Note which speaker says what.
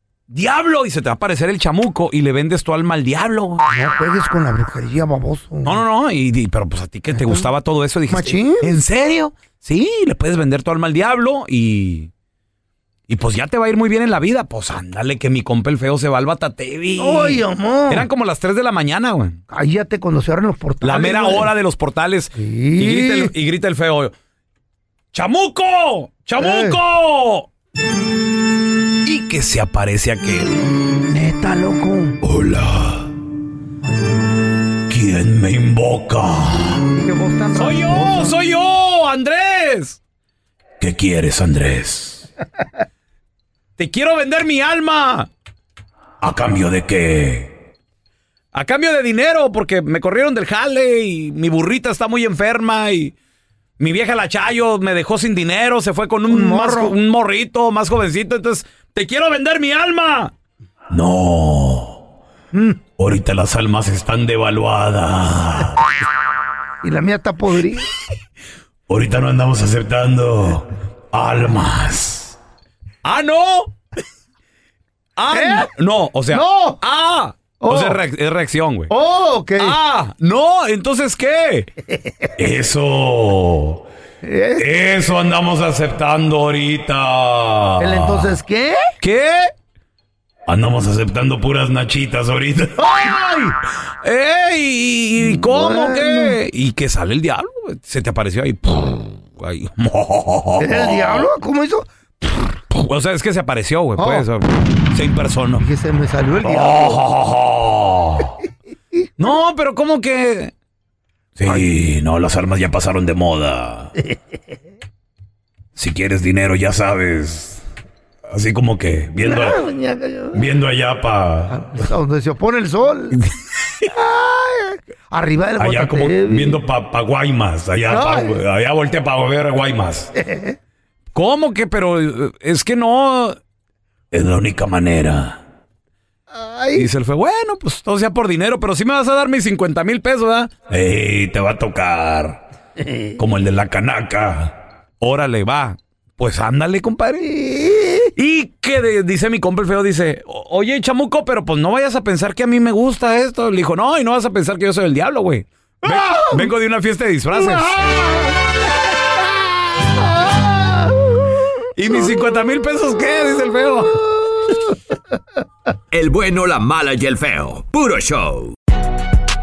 Speaker 1: ¡Diablo! Y se te va a aparecer el chamuco y le vendes tu alma al diablo. güey.
Speaker 2: No juegues con la brujería, baboso.
Speaker 1: No, no, no. Y, y- pero pues a ti que te gustaba todo eso, dijiste.
Speaker 2: Machín.
Speaker 1: ¿En serio? Sí, le puedes vender tu alma al diablo y. Y pues ya te va a ir muy bien en la vida. Pues ándale, que mi compa el feo se va al Batatevi.
Speaker 2: ¡Ay, amor!
Speaker 1: Eran como las 3 de la mañana, güey.
Speaker 2: Cállate cuando se abren los portales.
Speaker 1: La mera
Speaker 2: güey.
Speaker 1: hora de los portales. Y, grita el, y grita el feo. ¡Chamuco! ¡Chamuco!
Speaker 2: Eh.
Speaker 1: Y que se aparece aquel.
Speaker 2: Neta, loco.
Speaker 1: Hola. ¿Quién me invoca? ¡Soy yo! ¡Soy yo! ¡Andrés! ¿Qué quieres, Andrés? ¡Te quiero vender mi alma! ¿A cambio de qué? A cambio de dinero, porque me corrieron del jale y mi burrita está muy enferma y mi vieja la Chayo me dejó sin dinero, se fue con un, más jo- un morrito más jovencito, entonces te quiero vender mi alma. Mm. No. Ahorita las almas están devaluadas.
Speaker 2: Y la mía está podrida.
Speaker 1: Ahorita no andamos aceptando almas. ¡Ah, no! ¡Ah! No, o sea.
Speaker 2: ¿Eh? ¡No!
Speaker 1: ¡Ah! O sea, es reac- es reacción, güey.
Speaker 2: ¡Oh, ok!
Speaker 1: ¡Ah! ¡No! ¿Entonces qué? Eso.
Speaker 2: Eh,
Speaker 1: Eso andamos aceptando ahorita.
Speaker 2: ¿El entonces qué?
Speaker 1: ¿Qué? Andamos aceptando puras nachitas ahorita.
Speaker 2: ¡Ay!
Speaker 1: ¡Ey! ¿Y cómo qué? Y que sale el diablo. güey. Se te apareció ahí. ahí.
Speaker 2: ¿Es
Speaker 1: Ah.
Speaker 2: el diablo? ¿Cómo hizo?
Speaker 1: O sea, es que se apareció, güey.
Speaker 2: Oh.
Speaker 1: Pues, se impersonó. Oh.
Speaker 2: Que se me salió el diablo.
Speaker 1: No, pero ¿cómo que? Sí, no, las armas ya pasaron de moda. Si quieres dinero, ya sabes. Así como que Ah, viendo,
Speaker 2: Ah,
Speaker 1: viendo allá para
Speaker 2: Hasta Ah, Donde se opone el sol. Ay, arriba del
Speaker 1: allá como
Speaker 2: Guatatevi.
Speaker 1: viendo para Guaymas, allá pa- allá voltea para ver a Guaymas. ¿Cómo que? Pero eh, es que no. Es la única manera. Y dice el fue, bueno, pues todo sea por dinero, pero sí me vas a dar mis 50 mil pesos, ¿verdad? Ey, te va a tocar. Como el de la canaca. Órale, va. Pues ándale, compadre. Y que de- dice mi compa el feo, dice, "O- oye, chamuco, pero pues no vayas a pensar que a mí me gusta esto. Le dijo, no, y no vas a pensar que yo soy el diablo, güey. Ven- Vengo de una fiesta de disfraces. ¿Y mis 50 mil pesos qué? Dice el feo.
Speaker 3: El bueno, la mala y el feo. Puro show.